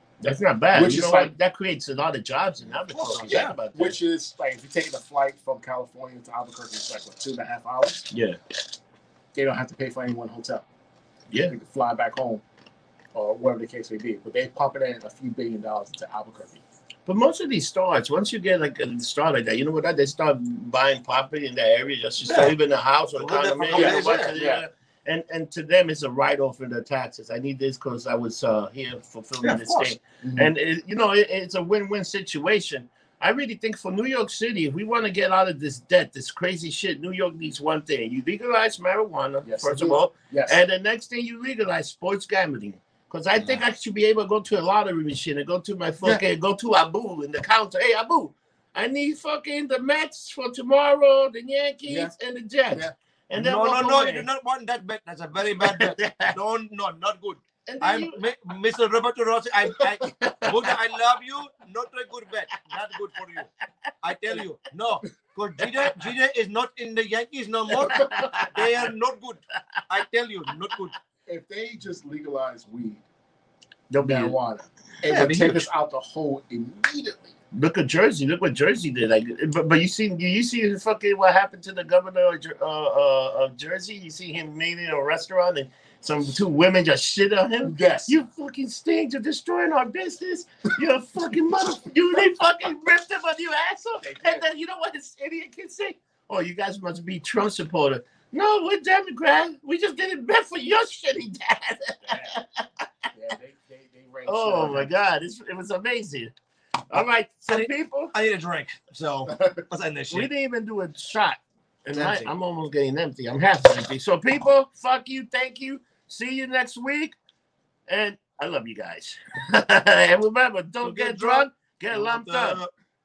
That's not bad. Which you is know like- what? That creates a lot of jobs in Albuquerque. Well, Think yeah, about that. Which is like if you take the flight from California to Albuquerque, it's like what two and a half hours. yeah, They don't have to pay for any one hotel. yeah. They can fly back home or whatever the case may be. But they pumping in a few billion dollars into Albuquerque. But most of these stars, once you get like a star like that, you know what? They start buying property in that area just to Yeah. live in a house or Live there for a condominium. couple or days, what- yeah, yeah. And and to them, it's a write off in the taxes. I need this because I was uh, here fulfilling Yeah, of this course. thing. And it, you know, it, it's a win win situation. I really think for New York City, if we want to get out of this debt, this crazy shit, New York needs one thing: you legalize marijuana Yes, first they of do. all, yes. and the next thing you legalize sports gambling. Because I think I should be able to go to a lottery machine and go to my fucking go to Abu in the counter. Hey Abu, I need fucking the Mets for tomorrow, the Yankees Yeah. and the Jets. Yeah. And then no, no, walk no. away. You do not want that bet. That's a very bad bet. no, no, not good. And then I'm you- Mi- Mr. Roberto Rossi. I, I, Buddha, I love you. Not a good bet. Not good for you. I tell you, no. Because Gina, Gina is not in the Yankees no more. They are not good. I tell you, not good. if they just legalize weed, They'll be- marijuana, it Yeah, would it'd be take huge. us out the hole immediately. look at Jersey. Look what Jersey did. Like, but, but you see, you see the fucking what happened to the governor of, Jer- uh, uh, of Jersey. You see him meeting a restaurant and some two women just shit on him. Yes. You fucking stink. You're destroying our business. You're a fucking mother. You they fucking ripped him on you asshole. They did. And then you know what this idiot can say? Oh, you guys must be Trump supporter. No, we're Democrat. We just didn't bet for your shitty dad. yeah, they, they, they ran Oh shit. my god, it's, it was amazing. All right, so Honey, people, I need a drink. So let's end this we shit. didn't even do a shot, and It's I, empty. I'm almost getting empty. I'm half empty. So people, fuck you. Thank you. See you next week, and I love you guys. and remember, don't get drunk, get lumped up. uh,